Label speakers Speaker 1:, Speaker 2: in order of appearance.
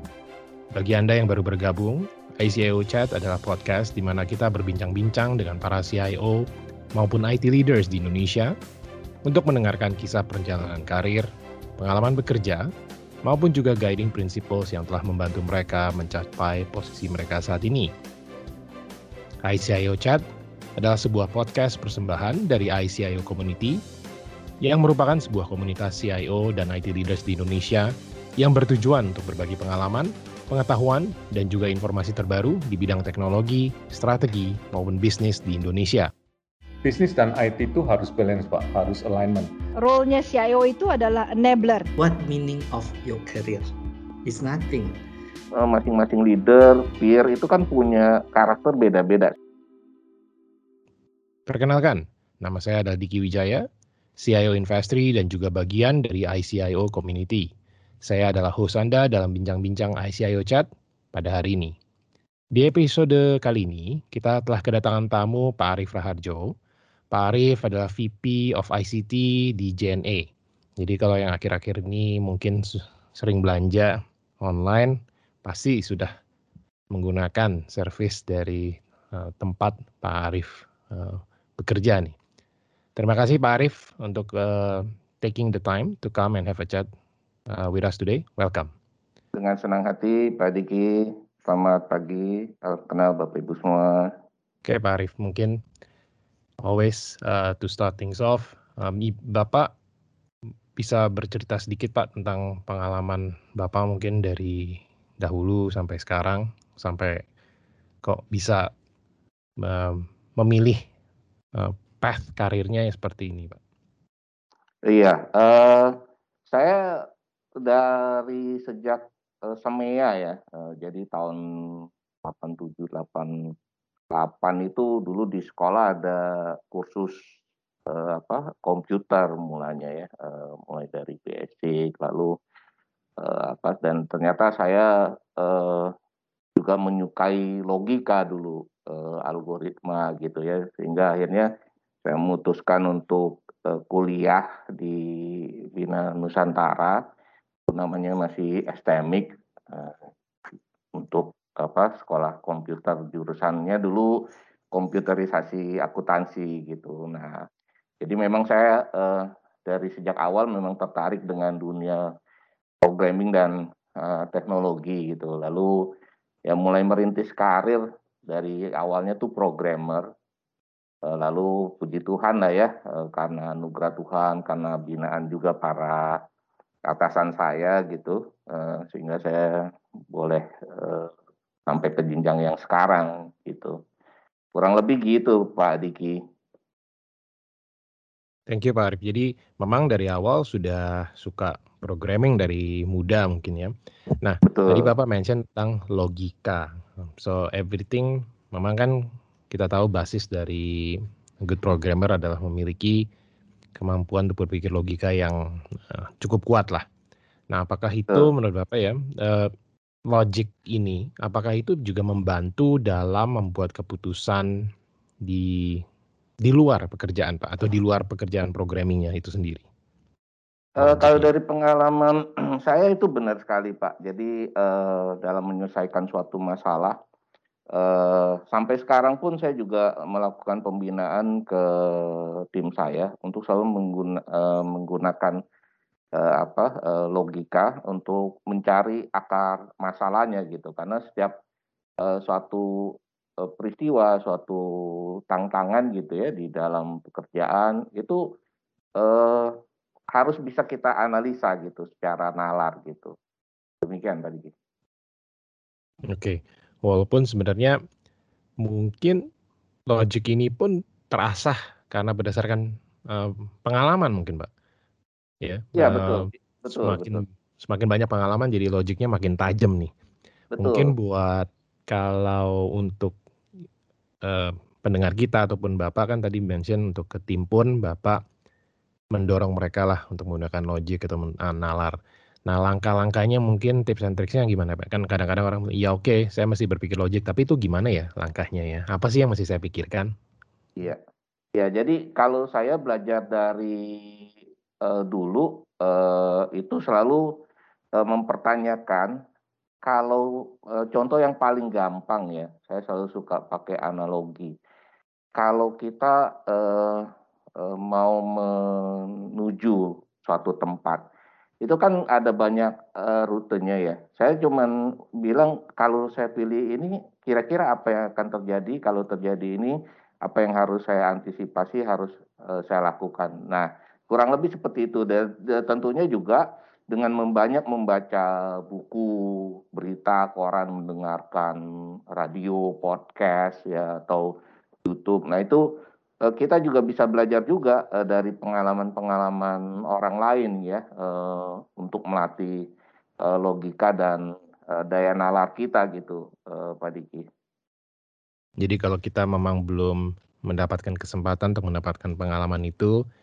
Speaker 1: Bagi Anda yang baru bergabung, ICIO Chat adalah podcast di mana kita berbincang-bincang dengan para CIO maupun IT leaders di Indonesia untuk mendengarkan kisah perjalanan karir, pengalaman bekerja, maupun juga guiding principles yang telah membantu mereka mencapai posisi mereka saat ini. ICIO Chat adalah sebuah podcast persembahan dari ICIO Community yang merupakan sebuah komunitas CIO dan IT leaders di Indonesia yang bertujuan untuk berbagi pengalaman, pengetahuan, dan juga informasi terbaru di bidang teknologi, strategi, maupun bisnis di Indonesia.
Speaker 2: Bisnis dan IT itu harus balance, Pak, harus alignment.
Speaker 3: Role-nya CIO itu adalah enabler.
Speaker 4: What meaning of your career? It's nothing.
Speaker 5: Eh, masing-masing leader, peer itu kan punya karakter beda-beda.
Speaker 1: Perkenalkan, nama saya adalah Diki Wijaya, CIO Investri dan juga bagian dari ICIO Community. Saya adalah host Anda dalam bincang-bincang ICIO Chat pada hari ini. Di episode kali ini, kita telah kedatangan tamu Pak Arif Raharjo. Pak Arif adalah VP of ICT di JNE. Jadi kalau yang akhir-akhir ini mungkin sering belanja online, pasti sudah menggunakan service dari uh, tempat Pak Arif uh, bekerja nih. Terima kasih Pak Arif untuk uh, taking the time to come and have a chat uh, with us today. Welcome.
Speaker 5: Dengan senang hati Pak Diki, selamat pagi. Kenal Bapak Ibu semua.
Speaker 1: Oke okay, Pak Arif, mungkin always uh, to start things off, um, Bapak bisa bercerita sedikit Pak tentang pengalaman Bapak mungkin dari dahulu sampai sekarang, sampai kok bisa uh, memilih uh, path karirnya yang seperti ini, Pak?
Speaker 5: Iya, uh, saya dari sejak uh, semea ya, uh, jadi tahun 87 88 itu dulu di sekolah ada kursus uh, apa komputer mulanya ya, uh, mulai dari basic lalu uh, apa dan ternyata saya uh, juga menyukai logika dulu uh, algoritma gitu ya sehingga akhirnya saya memutuskan untuk uh, kuliah di Bina Nusantara namanya masih STMIC uh, untuk apa sekolah komputer jurusannya dulu komputerisasi akuntansi gitu. Nah, jadi memang saya uh, dari sejak awal memang tertarik dengan dunia programming dan uh, teknologi gitu. Lalu ya mulai merintis karir dari awalnya tuh programmer Eh, lalu puji Tuhan lah ya, eh, karena anugerah Tuhan, karena binaan juga para atasan saya gitu, eh, sehingga saya boleh sampai ke jenjang yang sekarang gitu. Kurang lebih gitu Pak Diki.
Speaker 1: Thank you Pak Arif. Jadi memang dari awal sudah suka programming dari muda mungkin ya. Nah, Betul. tadi Bapak mention tentang logika. So everything memang kan kita tahu basis dari good programmer adalah memiliki kemampuan untuk berpikir logika yang uh, cukup kuat lah. Nah, apakah itu uh. menurut Bapak ya, uh, logic ini, apakah itu juga membantu dalam membuat keputusan di di luar pekerjaan Pak atau di luar pekerjaan programmingnya itu sendiri?
Speaker 5: Uh, kalau dari pengalaman saya itu benar sekali Pak. Jadi uh, dalam menyelesaikan suatu masalah Uh, sampai sekarang pun saya juga melakukan pembinaan ke tim saya untuk selalu mengguna, uh, menggunakan uh, apa uh, logika untuk mencari akar masalahnya gitu karena setiap uh, suatu uh, peristiwa suatu tantangan gitu ya di dalam pekerjaan itu uh, harus bisa kita analisa gitu secara nalar gitu demikian tadi.
Speaker 1: Oke. Okay. Walaupun sebenarnya mungkin logik ini pun terasah karena berdasarkan uh, pengalaman mungkin, Pak.
Speaker 5: Ya, ya uh, betul.
Speaker 1: betul. Semakin betul. semakin banyak pengalaman jadi logiknya makin tajam nih. Betul. Mungkin buat kalau untuk uh, pendengar kita ataupun Bapak kan tadi mention untuk ke tim pun Bapak mendorong mereka lah untuk menggunakan logik atau nalar. Nah, langkah-langkahnya mungkin tips and tricksnya gimana Pak? Kan kadang-kadang orang, ya oke okay, saya masih berpikir logik, tapi itu gimana ya langkahnya ya? Apa sih yang masih saya pikirkan?
Speaker 5: Iya. Ya, jadi kalau saya belajar dari uh, dulu, uh, itu selalu uh, mempertanyakan kalau uh, contoh yang paling gampang ya, saya selalu suka pakai analogi. Kalau kita uh, uh, mau menuju suatu tempat, itu kan ada banyak uh, rutenya ya. Saya cuman bilang kalau saya pilih ini kira-kira apa yang akan terjadi kalau terjadi ini apa yang harus saya antisipasi harus uh, saya lakukan. Nah, kurang lebih seperti itu dan, tentunya juga dengan membanyak membaca buku, berita, koran, mendengarkan radio, podcast ya atau YouTube. Nah, itu kita juga bisa belajar juga uh, dari pengalaman-pengalaman orang lain ya uh, untuk melatih uh, logika dan uh, daya nalar kita gitu, uh, Pak Diki.
Speaker 1: Jadi kalau kita memang belum mendapatkan kesempatan untuk mendapatkan pengalaman itu,